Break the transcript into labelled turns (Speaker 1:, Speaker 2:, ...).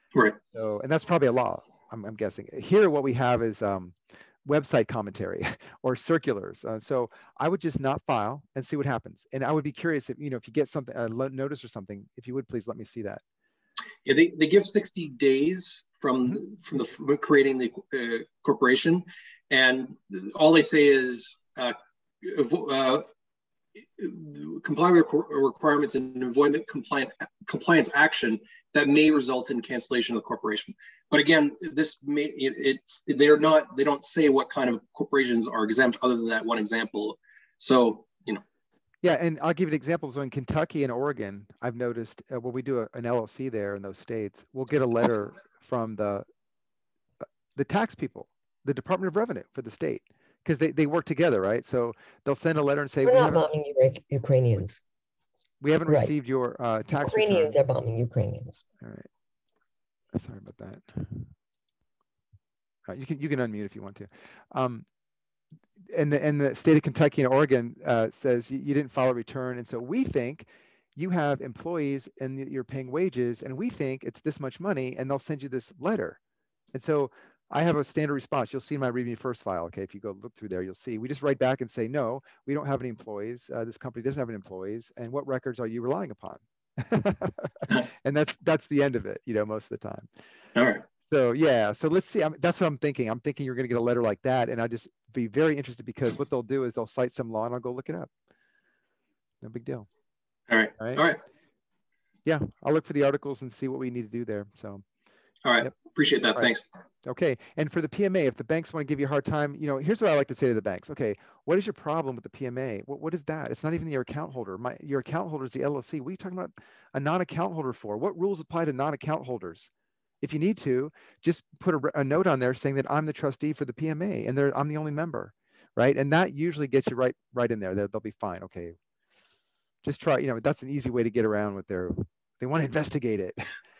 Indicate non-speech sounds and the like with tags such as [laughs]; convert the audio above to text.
Speaker 1: Right.
Speaker 2: So, and that's probably a law. I'm, I'm guessing. Here, what we have is um, website commentary [laughs] or circulars. Uh, so I would just not file and see what happens. And I would be curious if you know if you get something a notice or something, if you would please let me see that.
Speaker 1: Yeah, they, they give 60 days from mm-hmm. from the from creating the uh, corporation, and all they say is uh, uh, comply with requirements and avoid compliant compliance action that may result in cancellation of the corporation. But again, this may it, it's they're not they don't say what kind of corporations are exempt other than that one example. So you know.
Speaker 2: Yeah, and I'll give you an example. So in Kentucky and Oregon, I've noticed uh, when we do a, an LLC there in those states, we'll get a letter from the uh, the tax people, the Department of Revenue for the state, because they, they work together, right? So they'll send a letter and say,
Speaker 3: We're we not bombing Ukrainians.
Speaker 2: We haven't right. received your uh, tax
Speaker 3: Ukrainians
Speaker 2: return.
Speaker 3: are bombing Ukrainians.
Speaker 2: All right. Sorry about that. Uh, you can you can unmute if you want to. Um, and the and the state of Kentucky and Oregon uh, says you, you, didn't file a return, and so we think you have employees and you're paying wages, and we think it's this much money, and they'll send you this letter. And so I have a standard response. You'll see in my review first file. Okay, if you go look through there, you'll see we just write back and say no, we don't have any employees. Uh, this company doesn't have any employees, and what records are you relying upon? [laughs] and that's that's the end of it, you know, most of the time.
Speaker 1: All right.
Speaker 2: So yeah, so let's see. I'm, that's what I'm thinking. I'm thinking you're going to get a letter like that, and I just be very interested because what they'll do is they'll cite some law, and I'll go look it up. No big deal.
Speaker 1: All right. All right. All right.
Speaker 2: Yeah, I'll look for the articles and see what we need to do there. So.
Speaker 1: All right. Yep. Appreciate that. All Thanks. Right.
Speaker 2: Okay. And for the PMA, if the banks want to give you a hard time, you know, here's what I like to say to the banks. Okay, what is your problem with the PMA? What, what is that? It's not even your account holder. My your account holder is the LLC. What are you talking about a non-account holder for? What rules apply to non-account holders? if you need to, just put a, a, note on there saying that I'm the trustee for the PMA and I'm the only member, right? And that usually gets you right right in there. They'll, they'll be fine. Okay, just try. You know, that's an easy way to get around with their. They want to investigate it. [laughs]